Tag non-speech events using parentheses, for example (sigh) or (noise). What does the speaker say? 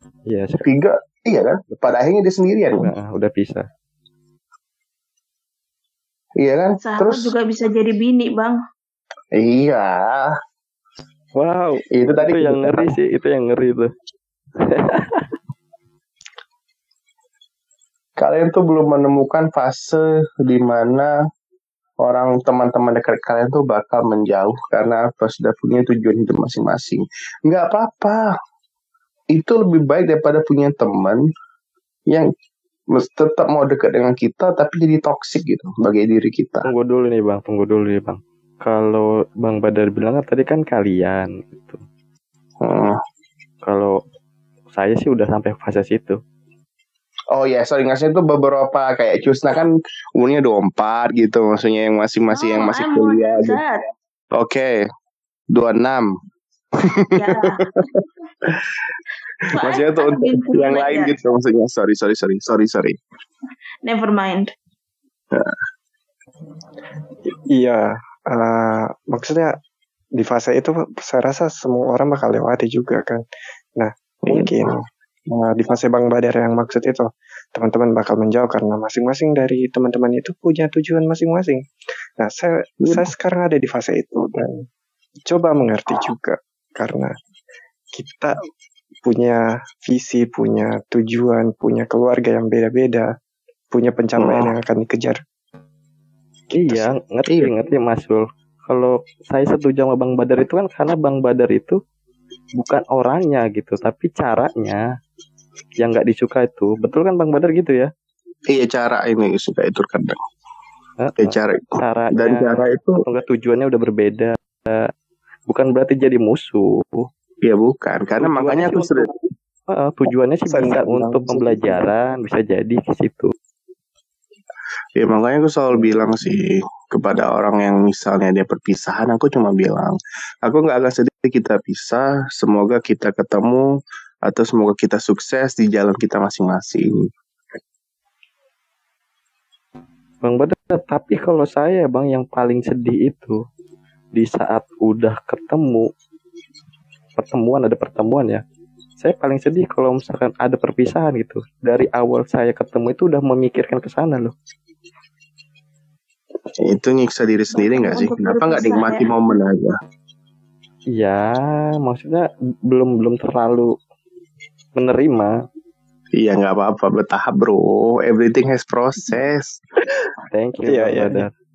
Iya. Tiga, iya kan? Pada akhirnya dia sendirian. Nah, udah bisa. Iya kan? Sahabat Terus juga bisa jadi bini, Bang. Iya. Wow. Itu tadi itu yang ngeri sih, itu yang ngeri tuh. (laughs) Kalian tuh belum menemukan fase di mana orang teman-teman dekat kalian tuh bakal menjauh karena apa sudah punya tujuan hidup masing-masing. Nggak apa-apa. Itu lebih baik daripada punya teman yang tetap mau dekat dengan kita tapi jadi toksik gitu bagi diri kita. Tunggu dulu nih bang, tunggu dulu nih bang. Kalau bang Badar bilang kan tadi kan kalian gitu. Hmm. Kalau saya sih udah sampai fase situ. Oh ya, sorry ngasih itu beberapa kayak Cusna kan umurnya 24 gitu, maksudnya yang masih masih oh, yang masih kuliah gitu. Oke. Okay. 26. Ya. (laughs) maksudnya tuh untuk yang lain ya. gitu maksudnya. Sorry, sorry, sorry, sorry, sorry. Never mind. Iya, uh, maksudnya di fase itu saya rasa semua orang bakal lewati juga kan. Nah, mungkin Nah, di fase Bang Badar yang maksud itu, teman-teman bakal menjauh karena masing-masing dari teman-teman itu punya tujuan masing-masing. Nah, saya, hmm. saya sekarang ada di fase itu dan coba mengerti juga karena kita punya visi, punya tujuan, punya keluarga yang beda-beda, punya pencapaian hmm. yang akan dikejar. Gitu iya, ngerti, iya. ngerti Mas. Kalau saya setuju sama Bang Badar itu kan karena Bang Badar itu bukan orangnya gitu, tapi caranya yang nggak disuka itu betul kan bang Badar gitu ya? Iya cara ini suka itu kadang. Uh, ya, cara itu. Cara dan cara itu enggak tujuannya udah berbeda bukan berarti jadi musuh. Ya bukan. Karena tujuannya makanya aku sudah uh, tujuannya sih bisa untuk pembelajaran bisa jadi ke situ. Ya makanya aku selalu bilang sih kepada orang yang misalnya dia perpisahan aku cuma bilang aku nggak akan sedih kita pisah semoga kita ketemu atau semoga kita sukses di jalan kita masing-masing. Bang Badar, tapi kalau saya bang yang paling sedih itu di saat udah ketemu pertemuan ada pertemuan ya saya paling sedih kalau misalkan ada perpisahan gitu. Dari awal saya ketemu itu udah memikirkan ke sana loh itu nyiksa diri sendiri nggak sih kenapa nggak nikmati ya? momen aja Iya, maksudnya belum belum terlalu menerima Iya nggak apa-apa bertahap bro. Everything has process. Thank you. Iya iya.